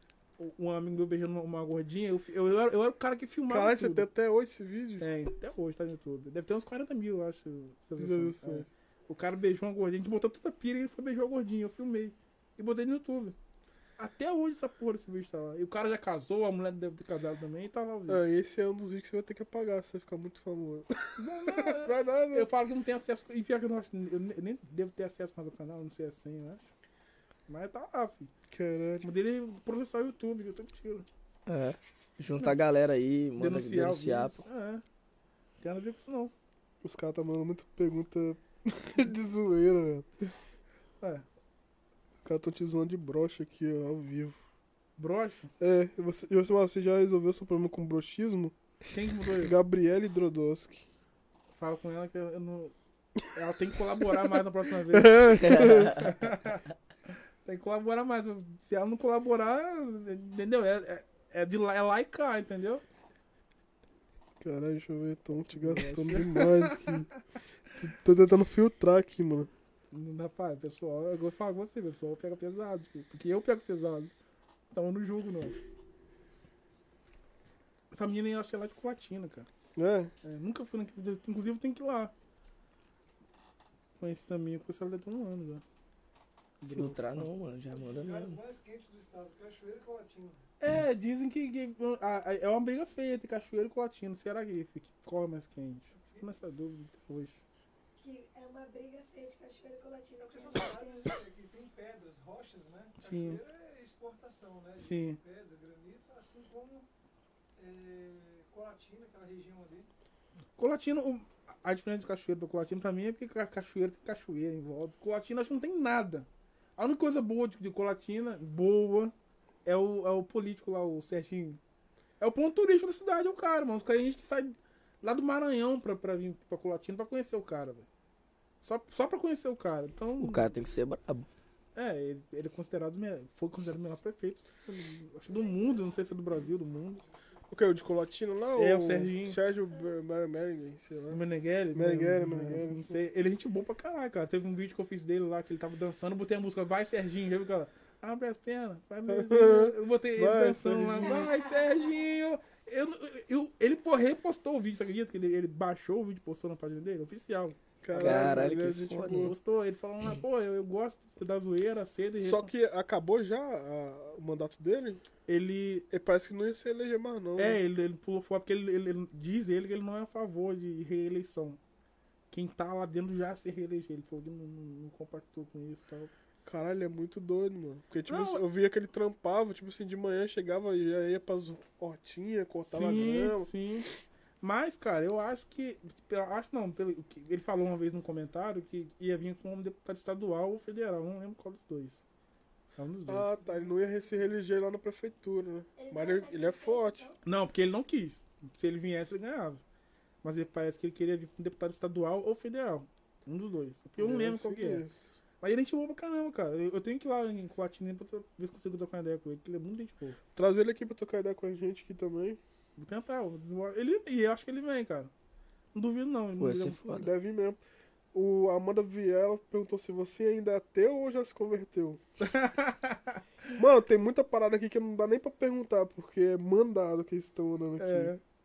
um amigo meu beijando uma, uma gordinha. Eu, fi- eu, era- eu era o cara que filmava. Caralho, você tudo. tem até hoje esse vídeo? Tem, até hoje tá no YouTube. Deve ter uns 40 mil, eu acho. Visualizações. visualizações. É. O cara beijou uma gordinha, a gente botou toda a pira e ele foi beijar uma gordinha. Eu filmei e botei no YouTube. Até hoje essa porra desse vídeo tá lá. E o cara já casou, a mulher deve ter casado também e tá lá o vídeo. Ah, esse é um dos vídeos que você vai ter que apagar se você ficar muito famoso. Não, não, Vai nada. eu falo que não tem acesso. E pior que eu não acho. Eu ne- nem devo ter acesso mais ao canal, não sei assim, eu acho. Mas tá lá, filho. Caralho. O modelo é processar o YouTube, o YouTube tira. É. Junta a galera aí, manda Denunciar. denunciar. o denunciar pô. vídeo. É. Não tem nada a ver com isso, não. Os caras tá mandando muita pergunta de zoeira, velho. É. Os caras tão te zoando de broxa aqui, ó, ao vivo. Brocha? É, e você, e você, você já resolveu seu problema com broxismo? Quem que mudou isso? Gabriele Drodoski. Fala com ela que eu não. Ela tem que colaborar mais na próxima vez. É. Tem que colaborar mais. Se ela não colaborar, entendeu? É, é, é de lá, é lá e cá, entendeu? Caralho, deixa eu ver, tão te gastando demais aqui. Tô- Tô tentando tá filtrar aqui, mano. Não dá pra, pessoal. Eu vou falar com você, pessoal. Pega pesado, tipo, porque eu pego pesado. Então eu não julgo, não. Essa menina, eu acho que ela é de Coatina, cara. É, É, nunca fui naquele. Inclusive, tem que ir lá. Conheci também, eu conheci ela dentro de um ano já. Filtrar não, mano, já manda lugares mesmo. mais quentes do estado, Cachoeira e Colatina. É, dizem que, que- a- a- é uma briga feia entre cachoeiro e colatino. Será que que corre mais quente? Fico nessa dúvida até hoje. Que é uma briga feia de cachoeira colatina. Porque são cidades é, que tem pedras, rochas, né? Sim. Cachoeira é exportação, né? de Sim. Pedra, granito, assim como é, Colatina, aquela região ali. Colatino, o- a diferença de cachoeiro pra colatino pra mim é porque ca- cachoeiro tem cachoeira em volta. Colatino acho que não tem nada. A única coisa boa de, de colatina, boa, é o, é o político lá, o Serginho. É o ponto turístico da cidade, é o cara, mano. Os caras gente que sai lá do Maranhão pra, pra vir pra Colatina pra conhecer o cara, velho. Só, só pra conhecer o cara. Então, O cara tem que ser brabo. É, ele, ele é considerado, o me- foi considerado o melhor prefeito acho, do mundo, não sei se é do Brasil, do mundo. o que? O de Colatina lá? É, ou o Serginho. Sérgio Ber- Ber- Mergen, sei lá. Meneghelli. Meneghelli, né? Meneghelli. Não sei. Ele é gente boa pra caralho, cara. Teve um vídeo que eu fiz dele lá, que ele tava dançando, eu botei a música Vai Serginho, já viu aquela? Abre as pernas, vai Serginho. Eu botei ele Vai, dançando lá, vai Serginho! Eu, não- eu- ele pô, repostou o vídeo, você acredita? Que ele, ele baixou o vídeo e postou na página dele? Oficial. Caralho, ele é que gente foda. boa. Postou, ele falando lá, pô, eu, eu gosto da zoeira, cedo. Só que acabou já a- o mandato dele? ele, E parece que não ia se eleger mais, não. É, né? ele, ele pulou fora porque ele, ele- ele- diz ele que ele não é a favor de reeleição. Quem tá lá dentro já se reelegeu. Ele falou que não, não, não compactou com isso e tal. Caralho, é muito doido, mano. Porque, tipo, Não, eu via que ele trampava, tipo assim, de manhã chegava e já ia pras hortinhas, cortava grama. Sim, sim. Mas, cara, eu acho que. pela- Acho não, pelo, que ele falou uma vez num comentário que ia vir como deputado estadual ou federal. Não lembro qual dos dois. É um dos dois. Ah, tá. Ele não ia se reeleger lá na prefeitura, né? Mas ele, ele é então, forte. ah, Não, porque ele não quis. Se ele viesse, ele ganhava. Mas ele parece que ele queria vir como deputado estadual ou federal. Um dos dois. Porque eu não Ele lembro qual que é. isso. Mas ele é gente boa pra caramba, cara. Eu, eu tenho que ir lá em Coatina pra ver se consigo trocar uma ideia com ele, que ele é muito gente boa. Traz ele aqui pra tocar ideia com a gente aqui também. Vou tentar, vou desenvolver. Ele, e eu acho que ele vem, cara. Não duvido não. Ele Pô, ia ele ser é um- foda. Deve ir mesmo. O Amanda Viela perguntou se você ainda é ateu ou já se converteu. Mano, tem muita parada aqui que não dá nem pra perguntar, porque é mandado que eles estão andando aqui. É.